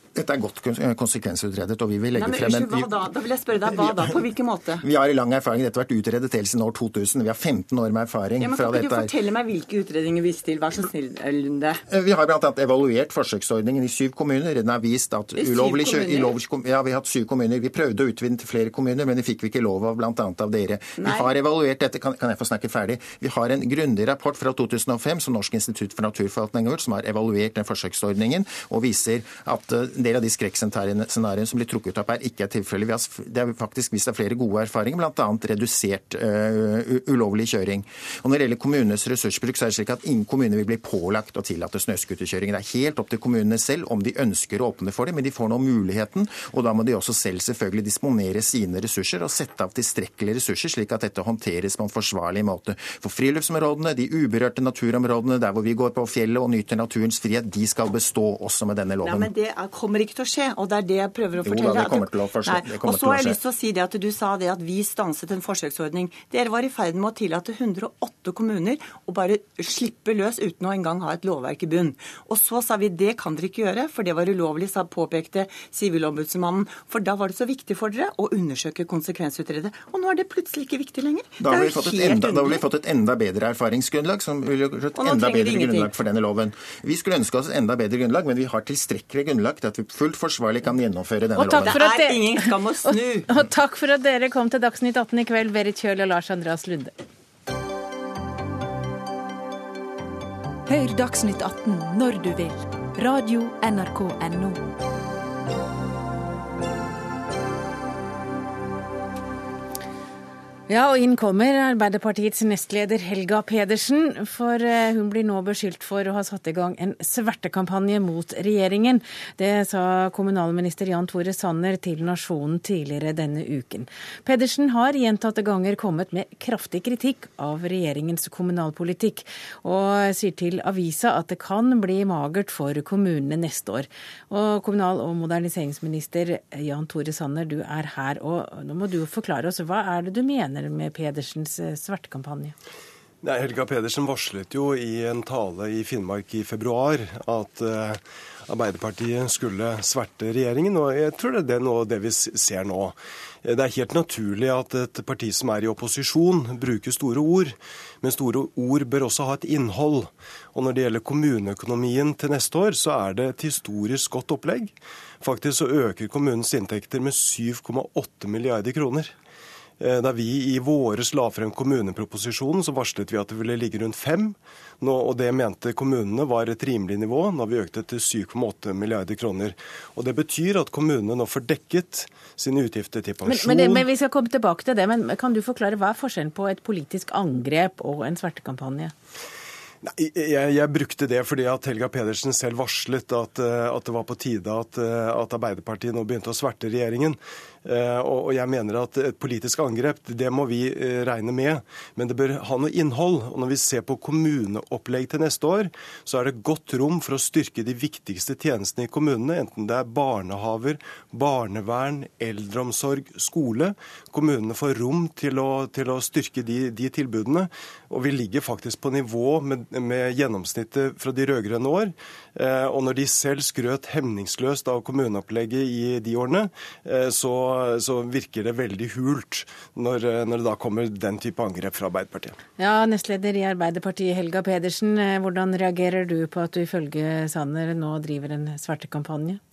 Dette er godt konsekvensutredet, og vi vil legge Nei, men, frem en... Hva da? Da vil jeg spørre deg, hva da? På hvilken måte? Vi har i lang erfaring. Dette har vært utredet helt siden år 2000. Vi har 15 år med erfaring. Ja, men Kan ikke du fortelle meg hvilke utredninger viser til? Vær så snill, Lunde. Eh, vi har bl.a. evaluert forsøksordningen i syv kommuner. Den har vist at ulovlig kjøring Ja, vi har hatt syv kommuner. Vi prøvde å utvide til flere kommuner, men det fikk vi ikke lov av, bl.a. av dere. Nei. Vi har evaluert dette. Kan, kan jeg få snakke ferdig? Vi har en grundig rapport fra 2005 som Norsk institutt for naturforvaltning har gjort, som har evaluert den forsøksordningen, og viser at eh, en del av de skrekkscenarioene som blir trukket opp her, ikke er tilfellet. Det har faktisk vist seg flere gode erfaringer, bl.a. redusert uh, ulovlig kjøring. Og Når det gjelder kommunenes ressursbruk, så er det slik at ingen kommune vil bli pålagt å tillate snøscooterkjøring. Det er helt opp til kommunene selv om de ønsker å åpne for det, men de får nå muligheten. Og da må de også selv selvfølgelig disponere sine ressurser og sette av tilstrekkelige ressurser, slik at dette håndteres på en forsvarlig måte. For friluftsområdene, de uberørte naturområdene, der hvor vi går på fjellet og nyter naturens frihet, de skal bestå også med denne loven. Nei, men Det kommer ikke til å skje. og det er det jeg prøver å fortelle. Jo da, det kommer til å forstå. Og så har jeg lyst til å si det at du sa det at vi stanset en forsøksordning. Dere var i ferd med å tillate 108 kommuner å bare slippe løs uten å engang ha et lovverk i bunn. Og så sa vi det kan dere ikke gjøre, for det var ulovlig, sa påpekte Sivilombudsmannen. For da var det så viktig for dere å undersøke konsekvensutrede. Og nå er det plutselig ikke viktig lenger. Da har vi fått, enda, da har vi fått et enda bedre erfaringsgrunnlag, som vil gjøre et enda bedre grunnlag for denne loven. Vi skulle ønske oss enda bedre grunnlag, men vi har tilstrekkelig grunnlag til at vi fullt forsvarlig kan gjennomføre denne loven. Det er ingen skam å snu. Og, og takk for at dere kom til Dagsnytt 18 i kveld, Berit Kjøl og Lars Andreas Lunde. Hør Dagsnytt 18 når du vil. Radio NRK Radio.nrk.no. Ja, og inn kommer Arbeiderpartiets nestleder Helga Pedersen. For eh, hun blir nå beskyldt for å ha satt i gang en svertekampanje mot regjeringen. Det sa kommunalminister Jan Tore Sanner til Nasjonen tidligere denne uken. Pedersen har gjentatte ganger kommet med kraftig kritikk av regjeringens kommunalpolitikk, og sier til avisa at det kan bli magert for kommunene neste år. Og kommunal- og moderniseringsminister Jan Tore Sanner, du er her, og nå må du forklare oss hva er det du mener med Pedersens svartekampanje. svertekampanje? Nei, Helga Pedersen varslet jo i en tale i Finnmark i februar at uh, Arbeiderpartiet skulle sverte regjeringen, og jeg tror det er noe av det vi ser nå. Det er helt naturlig at et parti som er i opposisjon, bruker store ord. Men store ord bør også ha et innhold. Og når det gjelder kommuneøkonomien til neste år, så er det et historisk godt opplegg. Faktisk så øker kommunens inntekter med 7,8 milliarder kroner. Eh, da vi i våres la frem kommuneproposisjonen, så varslet vi at det ville ligge rundt fem. Nå, og Det mente kommunene var et rimelig nivå. når vi økte til 7,8 milliarder kroner. Og Det betyr at kommunene nå får dekket sine utgifter til pensjon. Men, men, men, Vi skal komme tilbake til det, men kan du forklare hva er forskjellen på et politisk angrep og en svertekampanje? Nei, jeg, jeg, brukte det fordi at Helga Pedersen selv varslet at, eh, at det var på tide at, eh, at Arbeiderpartiet nå begynte å sverte regjeringen. Eh, og jeg mener at et politisk angrep, det må vi regne med. Men det bør ha noe innhold. Og når vi ser på kommuneopplegg til neste år, så er det godt rom for å styrke de viktigste tjenestene i kommunene. Enten det er barnehaver, barnevern, eldreomsorg, skole. Kommunene får rom til å, til å styrke de, de, tilbudene. Og vi ligger faktisk på nivå med, med gjennomsnittet fra de rød-grønne år. Eh, og når de selv skrøt hemningsløst av kommuneopplegget i de årene, så så, virker det veldig hult når, når, det da kommer den type angrep fra Arbeiderpartiet. Ja, Nestleder i Arbeiderpartiet Helga Pedersen, eh, hvordan reagerer du på at du ifølge Sanner nå driver en svartekampanje?